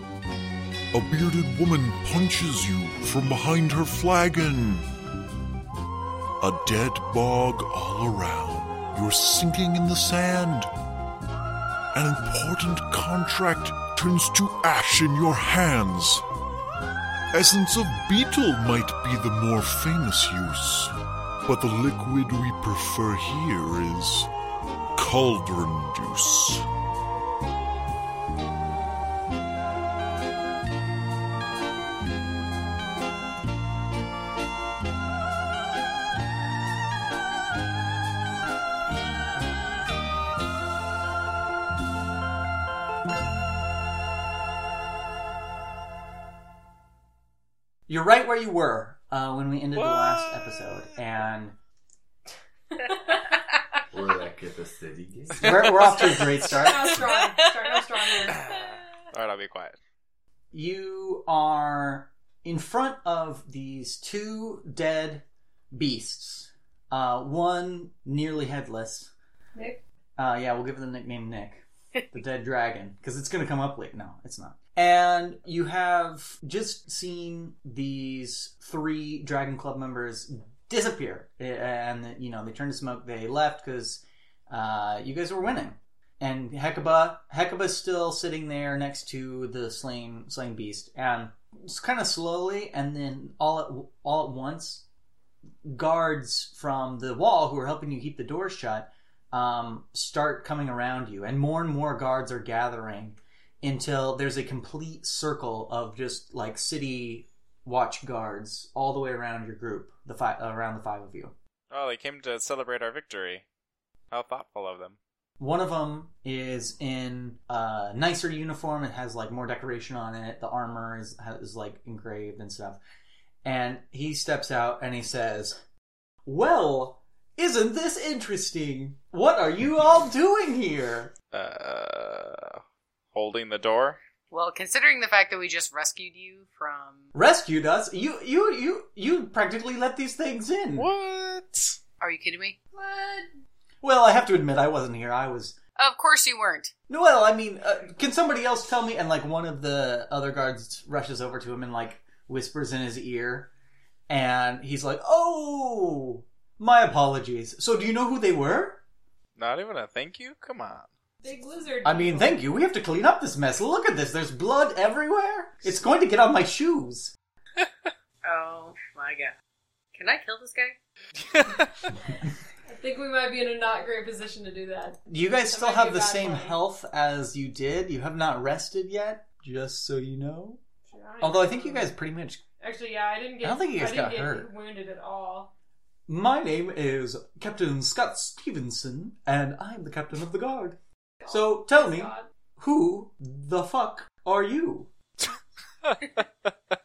A bearded woman punches you from behind her flagon. A dead bog all around. You're sinking in the sand. An important contract turns to ash in your hands. Essence of beetle might be the more famous use, but the liquid we prefer here is cauldron juice. You're right where you were uh, when we ended the last episode, and We're like at the city gate. we're, we're off to a great start. Starting out strong. Starting out strong here. All right, I'll be quiet. You are in front of these two dead beasts. Uh, one nearly headless. Nick? Uh, yeah, we'll give it the nickname Nick, the dead dragon, because it's going to come up later. No, it's not. And you have just seen these three Dragon Club members disappear, and you know they turned to smoke. They left because uh, you guys were winning and Hecuba Hecuba's still sitting there next to the slain slain beast and just kind of slowly and then all at all at once guards from the wall who are helping you keep the door shut um, start coming around you and more and more guards are gathering until there's a complete circle of just like city watch guards all the way around your group the five around the five of you Oh, they came to celebrate our victory. How thoughtful of them. One of them is in a nicer uniform and has like more decoration on it. The armor is, is like engraved and stuff. And he steps out and he says, Well, isn't this interesting? What are you all doing here? Uh, holding the door. Well, considering the fact that we just rescued you from. Rescued us? You, you, you, you practically let these things in. What? Are you kidding me? What? Well, I have to admit, I wasn't here. I was Of course you weren't. No, well, I mean, uh, can somebody else tell me? And like one of the other guards rushes over to him and like whispers in his ear, and he's like, "Oh, my apologies. So, do you know who they were? Not even a thank you? Come on. Big lizard. I mean, thank you. We have to clean up this mess. Look at this. There's blood everywhere. It's going to get on my shoes. Oh my god. Can I kill this guy? I think we might be in a not great position to do that. You guys That still might be have a the bad same plan. health as you did. You have not rested yet, just so you know. Although I think you guys pretty much Actually, yeah, I didn't get. I don't think you guys didn't got get hurt. Wounded at all? My name is Captain Scott Stevenson, and I'm the captain of the guard. So tell me, God. who the fuck are you?